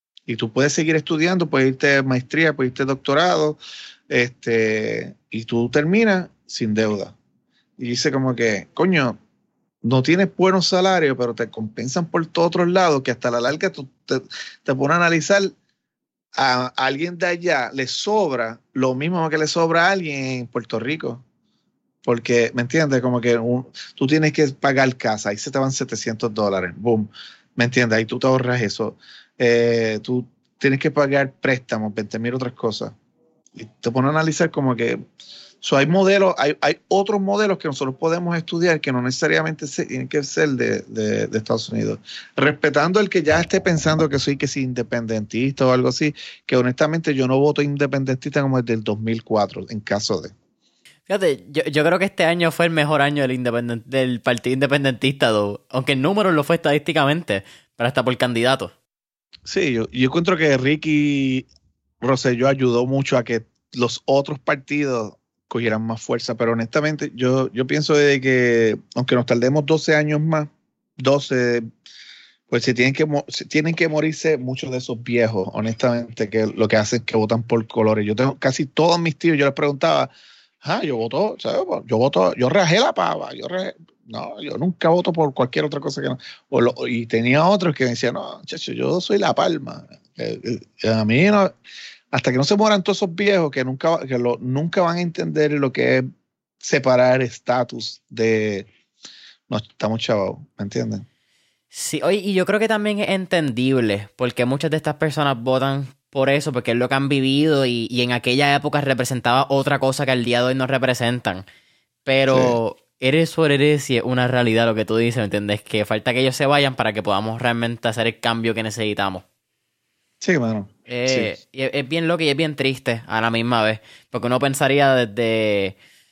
Y tú puedes seguir estudiando, puedes irte a maestría, puedes irte a doctorado, este, y tú terminas sin deuda. Y dice como que, coño, no tienes buenos salarios, pero te compensan por todos otros lados, que hasta la larga tú te, te pones a analizar a alguien de allá le sobra lo mismo que le sobra a alguien en Puerto Rico. Porque, ¿me entiendes? Como que tú tienes que pagar casa, ahí se te van 700 dólares, boom. ¿Me entiendes? Ahí tú te ahorras eso. Eh, tú tienes que pagar préstamos, 20 mil otras cosas. Y te pones a analizar como que hay modelos, hay, hay, otros modelos que nosotros podemos estudiar que no necesariamente tienen que ser de, de, Estados Unidos. Respetando el que ya esté pensando que soy que es independentista o algo así, que honestamente yo no voto independentista como desde el 2004, en caso de. Fíjate, yo, creo que este año fue el mejor año del, del Partido Independentista, aunque el número lo fue estadísticamente, pero hasta por candidato. Sí, yo, yo encuentro que Ricky Rosselló ayudó mucho a que los otros partidos cogieran más fuerza, pero honestamente yo, yo pienso de que aunque nos tardemos 12 años más, 12, pues se tienen que, se tienen que morirse muchos de esos viejos, honestamente, que lo que hacen es que votan por colores. Yo tengo casi todos mis tíos, yo les preguntaba, ah, yo voto, yo voto, yo rajé la pava, yo no, yo nunca voto por cualquier otra cosa que no. y tenía otros que me decían, no, chacho, yo soy la palma. Eh, eh, a mí no, hasta que no se mueran todos esos viejos que nunca, que lo, nunca van a entender lo que es separar estatus de no estamos chavos, ¿me entienden? Sí, oye, y yo creo que también es entendible, porque muchas de estas personas votan por eso, porque es lo que han vivido y, en aquella época representaba otra cosa que al día de hoy no representan. Pero eres o eres y es una realidad lo que tú dices, ¿me entiendes? Que falta que ellos se vayan para que podamos realmente hacer el cambio que necesitamos. Sí, bueno. Eh, es, bien loco y es bien triste a la misma vez. Porque uno pensaría desde.